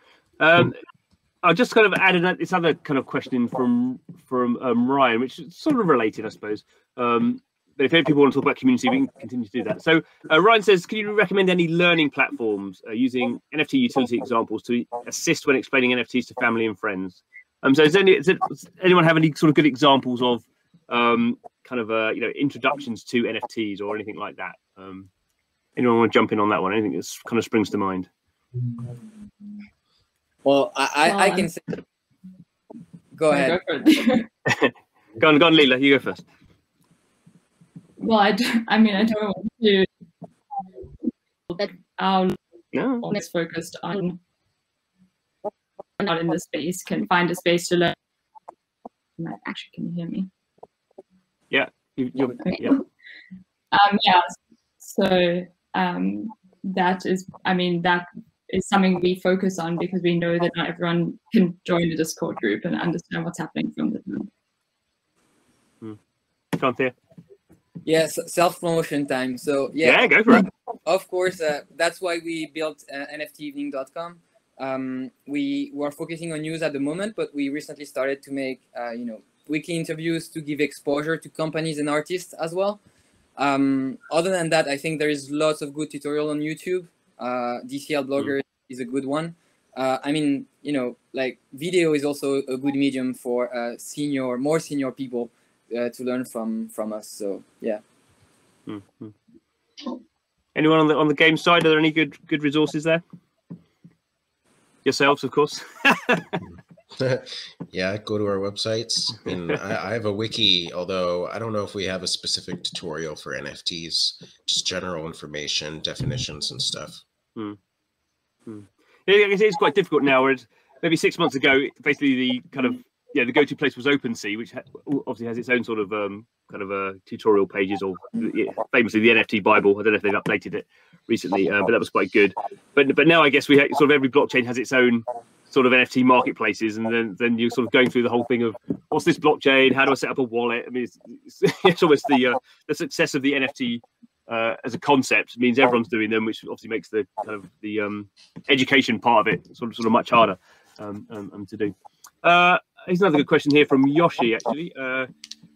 Um, I just kind of added this other kind of question from from um, Ryan, which is sort of related, I suppose. Um, but if any people want to talk about community, we can continue to do that. So uh, Ryan says, can you recommend any learning platforms uh, using NFT utility examples to assist when explaining NFTs to family and friends? Um, so, any, does anyone have any sort of good examples of um, kind of uh, you know introductions to NFTs or anything like that? Um, anyone want to jump in on that one? Anything that kind of springs to mind? Well, I, I, I can say. Go ahead. go on, go on, Leila. You go first well, I, do, I mean, I don't want to that our no. is focused on not in the space can find a space to learn. Actually, can you hear me? Yeah, you, you okay. yeah. Um, yeah. So um, that is, I mean, that is something we focus on because we know that not everyone can join the Discord group and understand what's happening from the. Hmm. Can't. Yes, self promotion time. So yeah, yeah, go for it. Of course, uh, that's why we built uh, NFTevening.com. Um, we were focusing on news at the moment, but we recently started to make uh, you know weekly interviews to give exposure to companies and artists as well. Um, other than that, I think there is lots of good tutorial on YouTube. Uh, DCL Blogger mm. is a good one. Uh, I mean, you know, like video is also a good medium for uh, senior, more senior people uh, to learn from from us. So yeah. Mm-hmm. Anyone on the on the game side? Are there any good good resources there? Yourselves, of course. yeah, go to our websites. And I, I, have a wiki, although I don't know if we have a specific tutorial for NFTs, just general information, definitions, and stuff. Hmm. Hmm. It is quite difficult now. Whereas maybe six months ago, basically the kind of yeah, the go-to place was OpenSea, which ha- obviously has its own sort of um, kind of uh, tutorial pages, or yeah, famously the NFT Bible. I don't know if they've updated it recently, uh, but that was quite good. But but now I guess we sort of every blockchain has its own sort of NFT marketplaces, and then then you're sort of going through the whole thing of what's this blockchain? How do I set up a wallet? I mean, it's, it's, it's almost the uh, the success of the NFT uh, as a concept means everyone's doing them, which obviously makes the kind of the um, education part of it sort of sort of much harder um, um, um to do. Uh, here's another good question here from Yoshi. Actually, uh,